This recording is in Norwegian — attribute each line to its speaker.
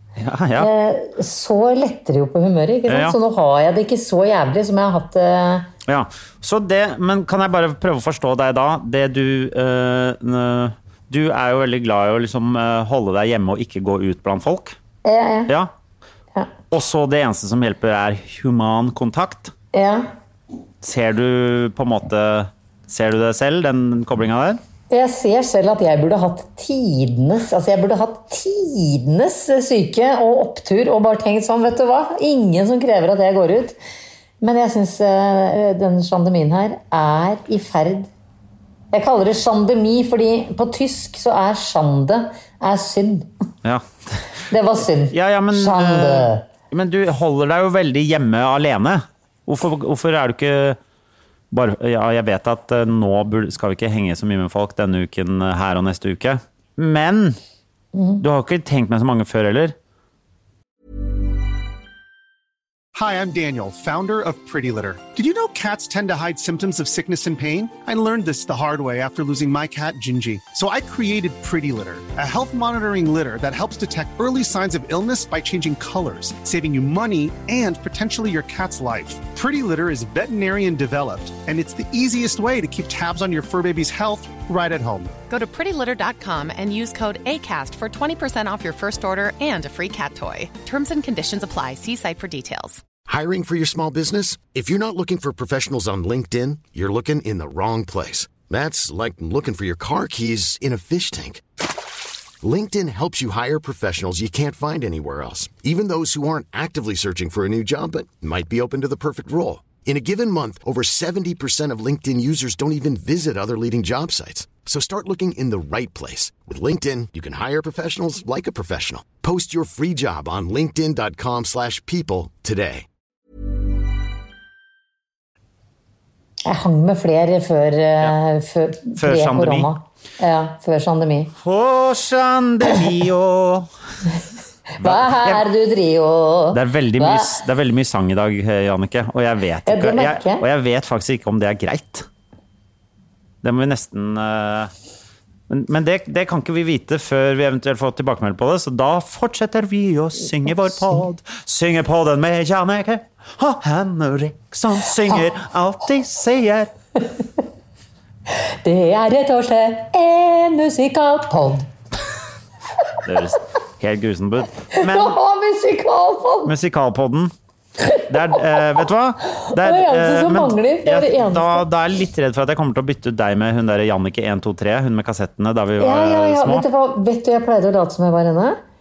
Speaker 1: Ja, ja.
Speaker 2: eh, så letter det jo på humøret. ikke sant?
Speaker 1: Ja.
Speaker 2: Så nå har jeg det ikke så jævlig som jeg har hatt det
Speaker 1: ja. Så det, men kan jeg bare prøve å forstå deg da? Det du eh, n- Du er jo veldig glad i å liksom eh, holde deg hjemme og ikke gå ut blant folk.
Speaker 2: eh, eh,
Speaker 1: Ja.
Speaker 2: Ja.
Speaker 1: Og så det eneste som hjelper, er human kontakt.
Speaker 2: ja.
Speaker 1: Ser du på en måte Ser du det selv, den koblinga der?
Speaker 2: Jeg ser selv at jeg burde hatt tidenes altså jeg burde hatt tidenes syke og opptur og bare tenkt sånn, vet du hva? Ingen som krever at jeg går ut. Men jeg syns denne sjandemien her er i ferd Jeg kaller det sjandemi fordi på tysk så er sjande er synd.
Speaker 1: Ja.
Speaker 2: Det var synd.
Speaker 1: Ja, ja, men,
Speaker 2: sjande.
Speaker 1: eh, men du holder deg jo veldig hjemme alene. Hvorfor, hvorfor er du ikke bare, ja, Jeg vet at eh, nå bur- skal vi ikke henge så mye med folk denne uken eh, her og neste uke, men du har jo ikke tenkt med så mange før heller.
Speaker 3: Hi, I'm Daniel, founder of Pretty Litter. Did you know cats tend to hide symptoms of sickness and pain? I learned this the hard way after losing my cat, Gingy. So I created Pretty Litter, a health monitoring litter that helps detect early signs of illness by changing colors, saving you money and potentially your cat's life. Pretty Litter is veterinarian developed, and it's the easiest way to keep tabs on your fur baby's health right at home.
Speaker 4: Go to prettylitter.com and use code ACAST for 20% off your first order and a free cat toy. Terms and conditions apply. See site for details.
Speaker 5: Hiring for your small business? If you're not looking for professionals on LinkedIn, you're looking in the wrong place. That's like looking for your car keys in a fish tank. LinkedIn helps you hire professionals you can't find anywhere else, even those who aren't actively searching for a new job but might be open to the perfect role. In a given month, over 70% of LinkedIn users don't even visit other leading job sites. So start looking in the right place. With LinkedIn, you can hire professionals like a professional. Post your free job on linkedin.com/people slash people today.
Speaker 2: Jeg hang med flere før, eh, før,
Speaker 1: Før
Speaker 2: pre-
Speaker 1: pandemi.
Speaker 2: korona. Ja, før pandemi.
Speaker 1: Håsan de mio.
Speaker 2: Hva er du drio?
Speaker 1: Det er, veldig
Speaker 2: Hva?
Speaker 1: mye, det er veldig mye sang i dag, eh, Jannicke. Og jeg vet,
Speaker 2: Ja, det
Speaker 1: ikke,
Speaker 2: merker
Speaker 1: jeg,
Speaker 2: jeg.
Speaker 1: og jeg vet faktisk ikke om det er greit. Det må vi nesten eh, Men, men det, det kan ikke vi vite før vi eventuelt får tilbakemelding på det, så da fortsetter vi å synge vår pod. Synge podden med Jannicke og Henrik som synger alt de sier.
Speaker 2: Det er rett og slett en musikalpod.
Speaker 1: Det høres helt grusomt ut. Men
Speaker 2: Ja, musikalpod!
Speaker 1: Musikalpodden. Det er, eh, vet du hva? Det
Speaker 2: Det er det eneste
Speaker 1: eh,
Speaker 2: som mangler. Det er det
Speaker 1: jeg-
Speaker 2: eneste.
Speaker 1: Da, da er jeg litt redd for at jeg kommer til å bytte ut deg med hun der Jannicke 123, hun med kassettene da vi
Speaker 2: Ja,
Speaker 1: var
Speaker 2: ja, ja.
Speaker 1: eh, små.
Speaker 2: Vet du hva Vet du, jeg pleide å late som jeg var henne?